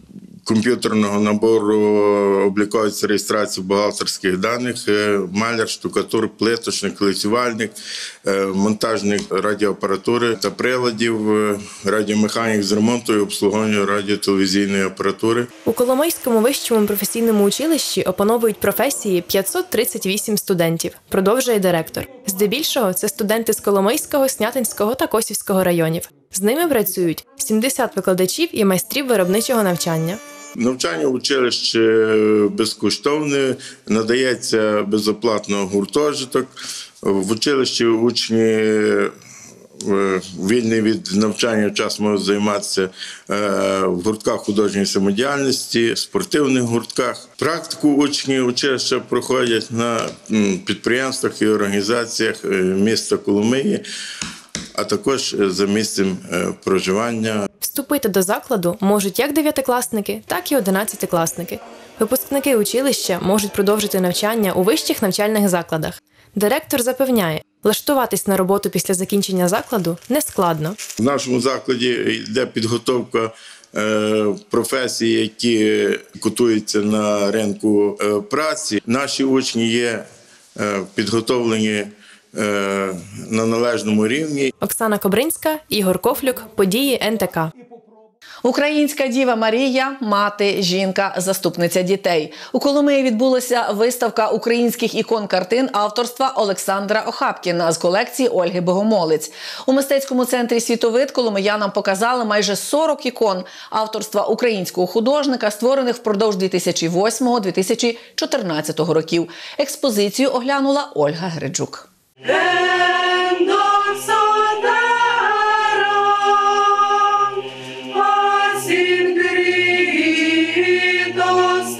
комп'ютерного набору обліковець реєстрації бухгалтерських даних, е, маляр, штукатур, плиточник, лицювальник, е, монтажник радіоапаратури та приладів, е, радіомеханік з ремонту і обслуговування радіотелевізійної апаратури. У Коломийському вищому професійному училищі опановують професії 538 студентів, продовжує директор. Здебільшого це студенти з Коломийського, Снятинського та Косівського районів. З ними працюють 70 викладачів і майстрів виробничого навчання. Навчання в училищі безкоштовне, надається безоплатно гуртожиток. В училищі учні е, вільний від навчання час можуть займатися е, в гуртках художньої самодіяльності, спортивних гуртках. Практику учні училища проходять на підприємствах і організаціях е, міста Коломиї, а також е, за місцем е, проживання Вступити до закладу можуть як дев'ятикласники, так і одинадцятикласники. Випускники училища можуть продовжити навчання у вищих навчальних закладах. Директор запевняє, влаштуватись на роботу після закінчення закладу нескладно. В нашому закладі йде підготовка е, професій, які котуються на ринку праці. Наші учні є підготовлені на належному рівні. Оксана Кобринська, Ігор Кофлюк, події НТК. Українська діва Марія, мати, жінка, заступниця дітей. У Коломиї відбулася виставка українських ікон картин авторства Олександра Охапкіна з колекції Ольги Богомолець. У мистецькому центрі світовид коломиянам показали майже 40 ікон авторства українського художника, створених впродовж 2008-2014 років. Експозицію оглянула Ольга Греджук.